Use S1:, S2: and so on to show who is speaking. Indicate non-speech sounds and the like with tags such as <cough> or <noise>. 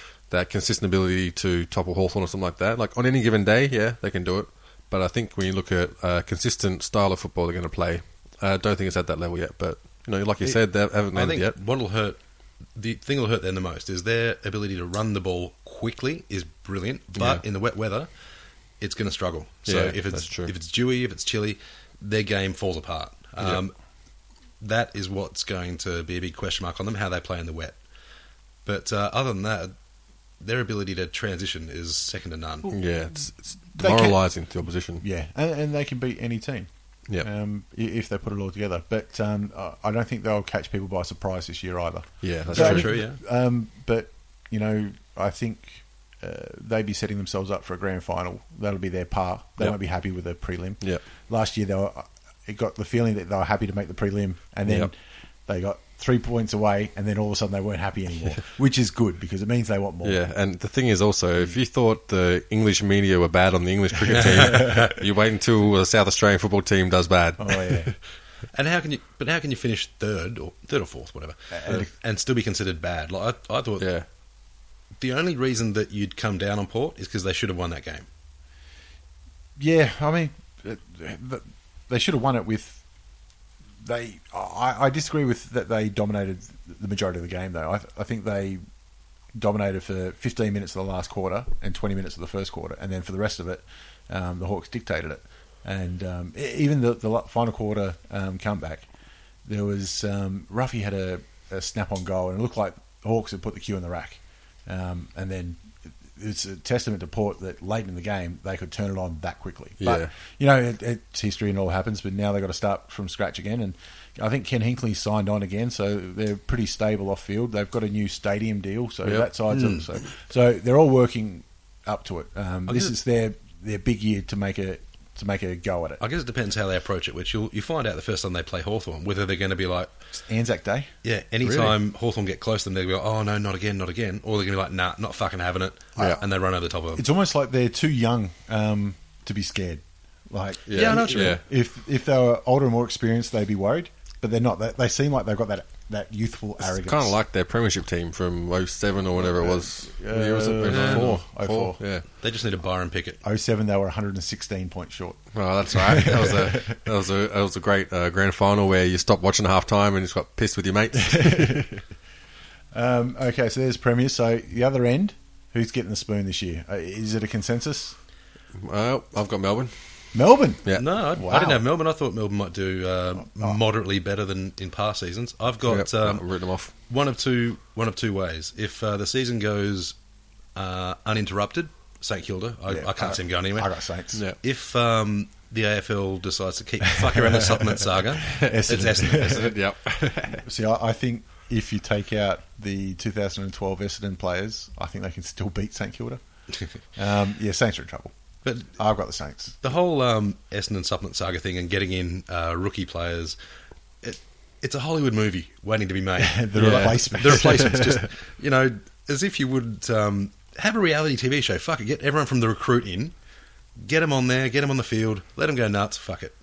S1: that consistent ability to topple Hawthorn or something like that. Like on any given day, yeah, they can do it. But I think when you look at uh, consistent style of football they're going to play, I don't think it's at that level yet. But you know, like you said, they haven't
S2: I
S1: landed
S2: think
S1: yet.
S2: what'll hurt the thing that'll hurt them the most is their ability to run the ball quickly is brilliant, but
S1: Yeah.
S2: in the wet weather, it's going to struggle. So
S1: Yeah,
S2: if
S1: that's
S2: it's
S1: true.
S2: if it's dewy, if it's chilly, their game falls apart. Um, That is what's going to be a big question mark on them how they play in the wet. But uh, other than that, their ability to transition is second to none.
S1: Yeah, it's, it's
S3: They can-
S1: demoralising to the opposition.
S3: yeah, and, and they can beat any team.
S1: Yeah.
S3: Um, i- if they put it all together, but um, I- I don't think they'll catch people by surprise this year either.
S1: Yeah, that's
S3: So,
S1: true.
S2: true, yeah.
S3: Um, but you know, I think uh, they'd be setting themselves up for a grand final. That'll be their par. They
S1: Yep.
S3: won't be happy with the prelim.
S1: Yep.
S3: Last year, they were. It got the feeling that they were happy to make the prelim, and then
S1: Yep.
S3: they got three points away, and then all of a sudden they weren't happy anymore,
S1: <laughs>
S3: which is good because it means they want more.
S1: Yeah, and the thing is also, if you thought the English media were bad on the English cricket team, you wait until the South Australian football team does bad.
S3: Oh yeah.
S2: And how can you? But how can you finish third or third or fourth, whatever,
S3: And-
S2: uh, and still be considered bad? Like I, I thought,
S1: Yeah,
S2: the only reason that you'd come down on Port is because they should have won that game.
S3: Yeah, I mean, uh, th- they should have won it with they, I, I disagree with that. They dominated the majority of the game, though. I, I think they dominated for 15 minutes of the last quarter and 20 minutes of the first quarter, and then for the rest of it, um, the Hawks dictated it. And um, e- even the, the la- final quarter um, comeback, there was um, Ruffy had a, a snap on goal, and it looked like the Hawks had put the cue in the rack. Um, and then it's a testament to Port that late in the game they could turn it on that quickly.
S1: Yeah.
S3: But you know, it, it's history and all happens, but now they've got to start from scratch again. And I think Ken Hinkley signed on again, so they're pretty stable off field. They've got a new stadium deal, so
S1: Yep. Hmm.
S3: that side's up. So, so they're all working up to it. Um,
S2: I
S3: this
S2: guess-
S3: is their their big year to make a to make a go at it.
S2: I guess it depends how they approach it, which you'll, you find out the first time they play Hawthorn whether they're going to be like,
S3: It's Anzac Day.
S2: yeah, anytime Hawthorn get close to them, they'll be like, oh, no, not again, not again. Or they're going to be like, nah, not fucking having it.
S3: Yeah.
S2: And they run over the top of them.
S3: It's almost like they're too young um, to be scared. Like
S1: Yeah, Yeah,
S2: that's
S1: right.
S3: If if they were older and more experienced, they'd be worried. But they're not. They, they seem like they've got that that youthful arrogance.
S1: Kind of like their premiership team from 07 or whatever it was.
S3: Uh,
S1: yeah, was it?
S3: yeah.
S1: 04.
S3: 04.
S1: Yeah.
S2: they just need a Byron Pickett.
S3: 07, they were 116 points short.
S1: Oh, that's all right. That was a that was a that was a great uh, grand final where you stopped watching half time and you just got pissed with your mates.
S3: Um, okay, so there's Premier. So the other end, who's getting the spoon this year? Uh, is it a consensus?
S1: Uh, I've got Melbourne.
S3: Melbourne.
S1: Yeah.
S2: No, I,
S3: Wow.
S2: I didn't have Melbourne. I thought Melbourne might do uh, moderately better than in past seasons. I've got
S1: Yep,
S2: um,
S1: I've written them off.
S2: one of two one of two ways. If uh, the season goes uh, uninterrupted, St Kilda, I,
S3: Yeah,
S2: I can't see him going anywhere.
S3: I got Saints.
S1: Yeah.
S2: If um, the AFL decides to keep fuck around the supplement saga, it's
S3: <laughs> Essendon.
S2: Essendon. Essendon.
S1: Yep.
S3: See, I, I think if you take out the 2012 Essendon players, I think they can still beat St
S2: <laughs>
S3: Kilda. Um, yeah, Saints are in trouble.
S2: But
S3: I've got the Saints.
S2: the whole um, Essendon supplement saga thing and getting in uh, rookie players, it, it's a Hollywood movie waiting to be made.
S3: <laughs> The
S1: Yeah.
S3: replacements.
S2: the replacements just you know as if you would um, have a reality TV show. Fuck it, get everyone from the recruit in, get them on there, get them on the field, let them go nuts. Fuck it.